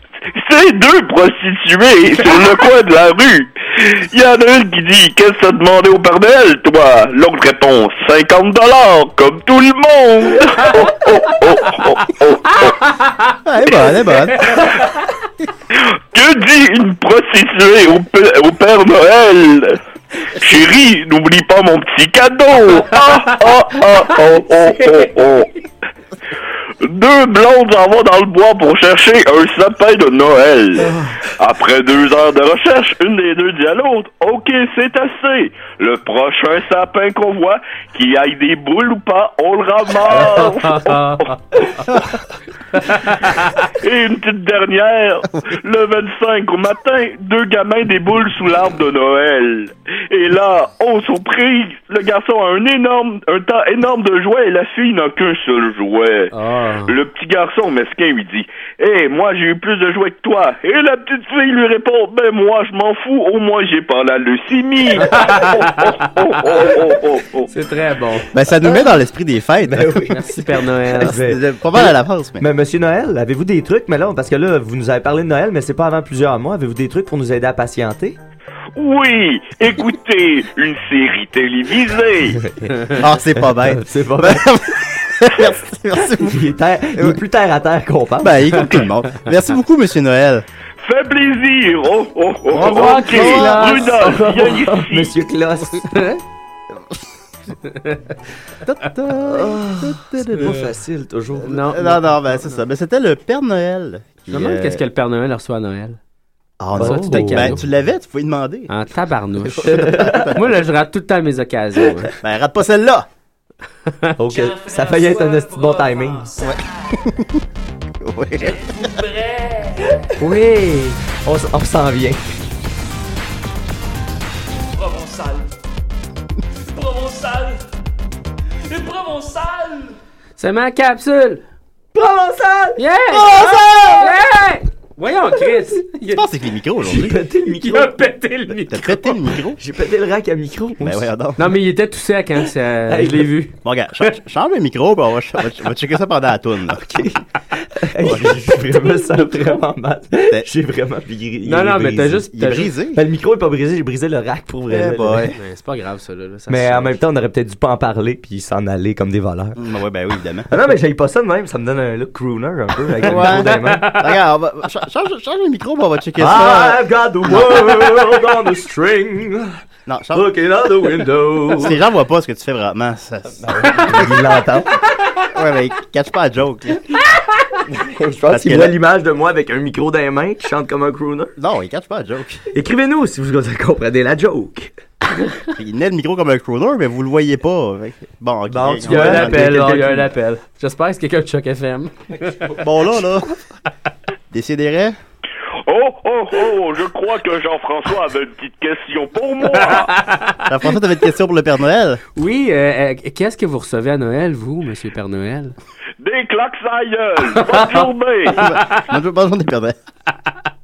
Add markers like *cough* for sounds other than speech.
C'est deux prostituées sur le coin de la rue. Il y en a une qui dit Qu'est-ce que t'as demandé au Père Noël, toi L'autre répond 50 dollars, comme tout le monde. Oh, oh, oh, oh, oh, oh. Ah, Elle est bonne, elle est bonne. *laughs* Que dit une prostituée au, P- au Père Noël Chérie, n'oublie pas mon petit cadeau. Ah, ah, ah, oh, oh, oh, oh. Deux blondes s'en vont dans le bois pour chercher un sapin de Noël. Après deux heures de recherche, une des deux dit à l'autre, OK, c'est assez. Le prochain sapin qu'on voit, qu'il aille des boules ou pas, on le Ah, ramasse. *laughs* Et une petite dernière. Le 25 au matin, deux gamins déboulent sous l'arbre de Noël. Et là, oh surprise, le garçon a un énorme, un tas énorme de jouets et la fille n'a qu'un seul jouet. Ah. Le petit garçon mesquin lui dit, hé, moi j'ai eu plus de jouets que toi. Et la petite fille lui répond, ben moi je m'en fous, au moins j'ai pas la leucémie. *laughs* Oh, C'est très bon. Ben, ça nous met dans l'esprit des fêtes. Merci, Père Noël. *laughs* C'est pas mal à l'avance, mais. Ben Mais Monsieur Noël, avez-vous des trucs, mais là, parce que là, vous nous avez parlé de Noël, mais c'est pas avant plusieurs mois. Avez-vous des trucs pour nous aider *laughs* à patienter? Oui, écoutez, une série télévisée. *laughs* Ah, c'est pas bête. c'est pas bête. merci, merci beaucoup. Il est, terre- il est plus terre à terre qu'on parle. Ben, écoute tout le monde. Merci beaucoup, Monsieur Noël. *laughs* *laughs* Fais plaisir. Oh, oh, oh. Au revoir, ok, Klaus. Rudolph, viens ici. Monsieur Klaus. Ah, c'est pas facile, toujours. Euh, Non, Euh, Non, non, ben, c'est ça. Ben, c'était le Père Noël. Je me demande Euh, qu'est-ce que le Père Noël reçoit à Noël. Ah, Ça, non. tout un Ben, cadeau. tu l'avais, tu pouvais demander. En tabarnouche. *laughs* Moi, là, je rate tout le temps mes occasions. hein. Ben, rate *laughs* pas celle-là. Ok, ça faillit être un esti de bon timing. *laughs* Ouais. Oui, on, s- on s'en vient. Provençal. Provençal. Et Provençal. C'est ma capsule. Provençal! Yeah! Provençal! Yeah! Voyons, Chris. Il *laughs* Je pense que c'est que les micros *laughs* J'ai aujourd'hui. pété le micro. a pété le micro. T'as pété le micro? J'ai pété le rack à micro. Ben, ouais, donc. Non, mais il était tout sec quand *laughs* ça... je l'ai vu. Bon, regarde, ch- ch- change le micro, puis on va, ch- on va ch- on va checker ça pendant *laughs* la toune. là. Hey, j'ai vraiment ça vraiment mal. J'ai vraiment pigri. Non, non, mais t'as juste. Il t'as est juste- brisé. Ben, le micro est pas brisé, j'ai brisé le rack pour vrai. Eh boy. Mais C'est pas grave, ça, là. là, ça Mais se- en même temps, on aurait peut-être dû pas en parler puis s'en aller comme des voleurs. Ben, ouais, ben oui, évidemment. Ah non, mais j'aille pas ça de même, ça me donne un look crooner un peu avec le micro dans *laughs* les mains. Ah, Regarde, on va- ch- change, change le micro, puis on va checker ça. I've got the world on the string, Non, change. looking out the window. Ben Si les gens voient pas ce que tu fais vraiment, ça. Ils l'entendent. Ouais, mais catch pas la joke, là. Je Parce pense qu'il que voit là- l'image de moi avec un micro dans les mains qui chante comme un crooner. Non, il catch pas la joke. Écrivez-nous si vous comprenez la joke. *laughs* Il naît le micro comme un crooner, mais vous le voyez pas. Fait que- Bon, ok. Bon, tu Il y a Ouais, un appel, quelqu'un il y a qui- un Ben, appel. J'espère que c'est quelqu'un de Choc FM. *laughs* Bon, là, là. Décidérez. *laughs* Oh, oh, oh, je crois que Jean-François avait une petite question pour moi. *laughs* La François, t'avais une question pour le Père Noël? Oui, euh, euh, qu'est-ce que vous recevez à Noël, vous, Monsieur Père Noël? *laughs* Des claques à la gueule. Bonne journée. Bonjour, bonjour, *laughs* Père Noël.